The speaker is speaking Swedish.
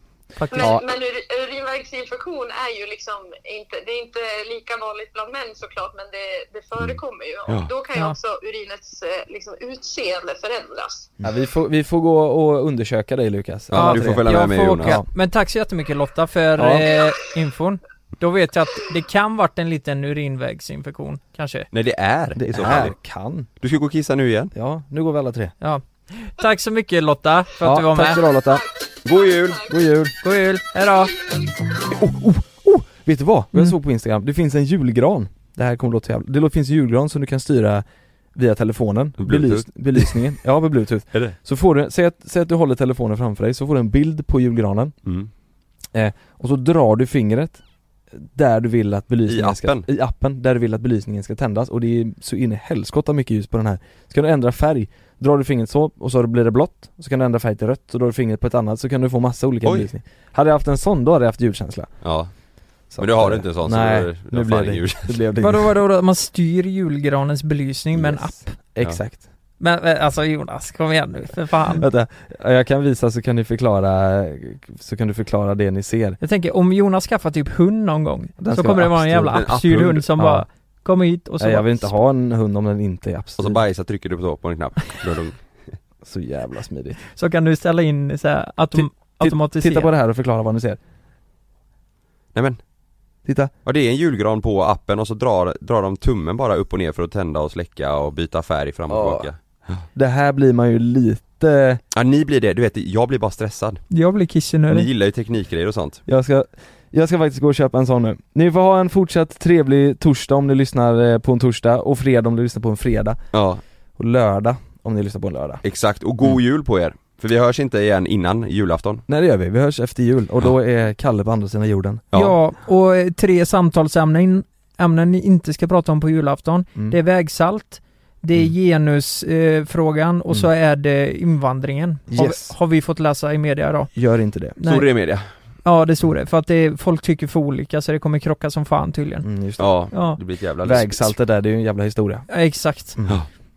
Faktiskt. men, men ur- urinvägs, erektilfunktion är ju liksom inte, det är inte lika vanligt bland män såklart, men det, det förekommer ju. Ja. Och då kan ju Ja. också urinets eh, liksom, utseende förändras. Ja, vi, får, vi får gå och undersöka dig Lukas Alla tre. Jag får åka. Men tack så jättemycket Lotta för Ja. eh, infon. Då vet jag att det kan varit en liten urinvägsinfektion, kanske. Nej det är Det i så är, fall. kan. Du ska gå och kissa nu igen? Ja, nu går vi alla tre Ja. Tack så mycket Lotta för att Ja, du var med. tack så bra, Lotta. God jul! God jul! God jul! Hejdå! Vet du vad? Jag Mm. såg på Instagram, det finns en julgran Det här kommer låta jävligt, det lå- finns julgran som du kan styra via telefonen, Bluetooth. Belys, belysningen, ja med bluetooth Är det? Så får du, säg att, säg att du håller telefonen framför dig, så får du en bild på julgranen Mm. eh, Och så drar du fingret där du vill att belysningen I ska, appen? I appen, där du vill att belysningen ska tändas och det är så in i helskotta mycket ljus på den här Ska du ändra färg, drar du fingret så och så blir det blått, så kan du ändra färg till rött, så drar du fingret på ett annat så kan du få massa olika Oj. belysning Hade jag haft en sån då hade jag haft julkänsla Ja. Så men du att, har du eh, inte en sån nej, så då är nu fan blev det- ingen jul. det blev det Vadå, vadå, vadå, man styr julgranens belysning med en app? Exakt. Men eh, alltså Jonas, kom igen nu, för fan. Mm. Vänta, jag kan visa så kan ni förklara, så kan du förklara det ni ser Jag tänker, om Jonas skaffar typ hund någon gång, Den så ska kommer det vara en absolut- jävla en appstyrd apphund. hund som Ja. bara Kom hit och så Nej, jag bara- vill inte ha en hund om den inte är Och så abstinent bajsar trycker du på, på en knapp. Bludung. Så jävla smidigt Så kan du ställa in så här, autom- automatisera Titta på det här och förklara vad ni ser Nej men. Titta. Ja det är en julgran på appen och så drar, drar de tummen bara upp och ner för att tända och släcka och byta färg fram och Ja. tillbaka. Det här blir man ju lite Ja ni blir det, du vet jag blir bara stressad. Jag blir Ni kissnödig gillar ju teknikgrejer och sånt. Jag ska, jag ska faktiskt gå och köpa en sån nu Ni får ha en fortsatt trevlig torsdag om ni lyssnar eh, på en torsdag och fredag om ni lyssnar på en fredag Ja. Och lördag om ni lyssnar på en lördag Exakt, och Mm. god jul på er. För vi hörs inte igen innan julafton. Nej det gör vi, vi hörs efter jul och då är Kalle på andra sidan jorden ja. och eh, tre samtalsämnen ämnen ni inte ska prata om på julafton. Mm. Det är vägsalt, det är genusfrågan eh, frågan, och så är det invandringen. Mm. Yes. Har, har vi fått läsa i media idag. Gör inte det Nej. Stod det i media? Ja, det står det. För att det är, folk tycker för olika så det kommer krocka som fan tydligen. Mm, just det. Ja, Ja. det blir ett jävla Vägsaltet där, det är ju en jävla historia Ja, exakt. Mm. Ja.